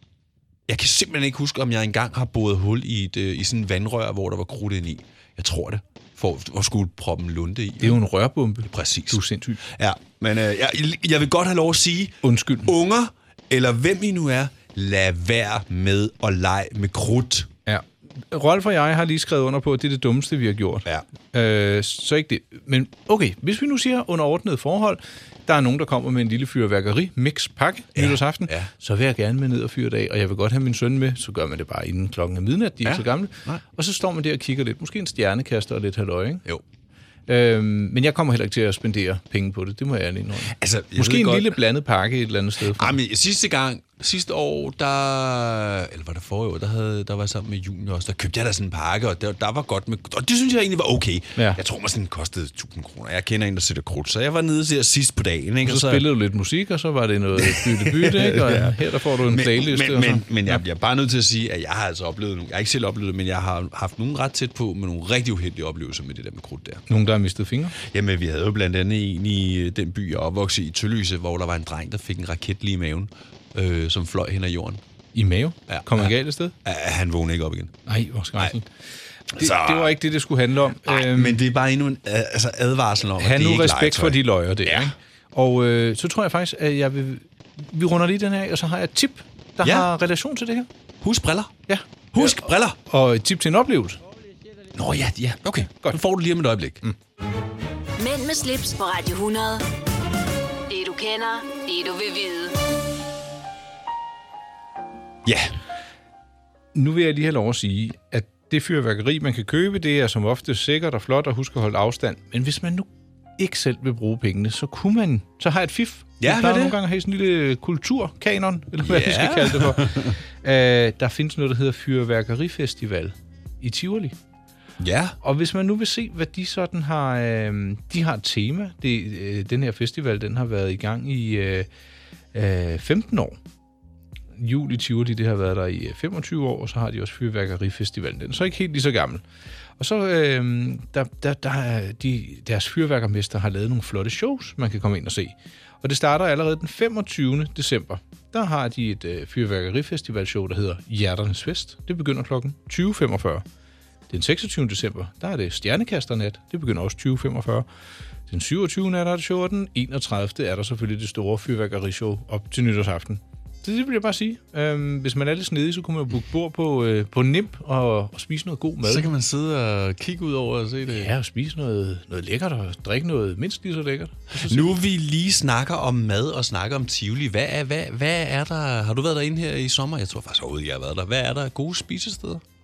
Jeg kan simpelthen ikke huske, om jeg engang har boret hul i, et, øh, i sådan en vandrør, hvor der var krudt ind i. Jeg tror det. For, for skulle proppen lunde i. Det er jo en rørbombe. Præcis. Du er sindssyg. Ja, men øh, jeg, jeg vil godt have lov at sige... Undskyld. Unger, eller hvem I nu er, lad være med at lege med krudt. Ja. Rolf og jeg har lige skrevet under på, at det er det dummeste, vi har gjort. Ja. Øh, så ikke det. Men okay, hvis vi nu siger under ordnet forhold, der er nogen, der kommer med en lille fyrværkeri, mix pakke, ja. nytårsaften, ja. så vil jeg gerne med ned og fyre i dag, og jeg vil godt have min søn med, så gør man det bare inden klokken er midnat, de er ja. Ja. så gamle. Nej. Og så står man der og kigger lidt, måske en stjernekaster og lidt halløj, ikke? Jo. Øhm, men jeg kommer heller ikke til at spendere penge på det, det må jeg ærligt indrømme. Altså, jeg Måske ved en godt- lille blandet pakke et eller andet sted. Ej, men sidste gang, sidste år, der, eller var det forrige år, der, havde, der var jeg sammen med Junior også, der købte jeg da sådan en pakke, og der, der var godt med, og det synes jeg egentlig var okay. Ja. Ja. Jeg tror mig sådan, den kostede 1000 kroner. Jeg kender en, der sætter krudt, så jeg var nede til sidst på dagen. Ikke? Og så spillede du lidt musik, og så var det noget bytte-bytte, ikke? Og ja. her der får du en men, playlist. Men, og så- men, men jeg, jeg er bare nødt til at sige, at jeg har altså oplevet nogle, jeg har ikke selv oplevet det, men jeg har haft nogle ret tæt på med nogle rigtig uheldige oplevelser med det der med krudt der. Nogen, der har mistet fingre? Jamen, vi havde jo blandt andet en i øh, den by, jeg opvoksede i, Tølløse, hvor der var en dreng, der fik en raket lige i maven, øh, som fløj hen ad jorden. I mave? Ja. Kom han galt et sted? Ja, han vågnede ikke op igen. Nej, hvor skrækkeligt. Det, Så- det var ikke det, det skulle handle om. Ej, men det er bare endnu en øh, altså advarsel om, at Han det er nu ikke respekt legetøj. for de løjer der, ja. ikke? Og øh, så tror jeg faktisk, at jeg vil... Vi runder lige den her af, og så har jeg et tip, der ja. Ja. har relation til det her. Husk briller. Ja. Husk briller. Og et tip til en oplevelse. Nå ja, ja. Okay, godt. Den får du lige om et øjeblik. Mm. Mænd med slips på Radio 100. Det du kender, det du vil vide. Ja. Nu vil jeg lige have lov at sige, at det fyrværkeri, man kan købe, det er som ofte sikkert og flot, og husk at holde afstand. Men hvis man nu ikke selv vil bruge pengene, så kunne man... Så har jeg et fif. Ja, Jeg hvad plejer er det? nogle gange at have sådan en lille kulturkanon, eller hvad Ja. vi skal kalde det for. øh, der findes noget, der hedder Fyrværkerifestival i Tivoli. Ja. Og hvis man nu vil se, hvad de sådan har... Øh, de har et tema. Det, øh, den her festival, den har været i gang i øh, øh, 15 år. Jul i Tivoli, det har været der i øh, 25 år, og så har de også Fyrværkerifestivalen. Den er så ikke helt lige så gammel. Og så øh, der, der, der, er de, deres fyrværkermester har lavet nogle flotte shows, man kan komme ind og se. Og det starter allerede den 25. december. Der har de et øh, fyrværkerifestivalshow, der hedder Hjerternes Fest. Det begynder kl. 20.45. Den 26. december, der er det Stjernekasternat. Det begynder også 20.45. Den 27. er der et show, og den 31. er der selvfølgelig det store fyrværkerishow op til nytårsaften. Så det vil jeg bare sige. Øhm, hvis man er lidt snedig, så kunne man jo booke bord på, øh, på NIMP og, og spise noget god mad. Så kan man sidde og kigge ud over og se det. Ja, og spise noget, noget lækkert og drikke noget mindst lige så lækkert. Nu vi lige snakker om mad og snakker om Tivoli. Hvad er, hvad, hvad er der? Har du været derinde her i sommer? Jeg tror faktisk overhovedet, jeg har været der. Hvad er der af gode spisesteder?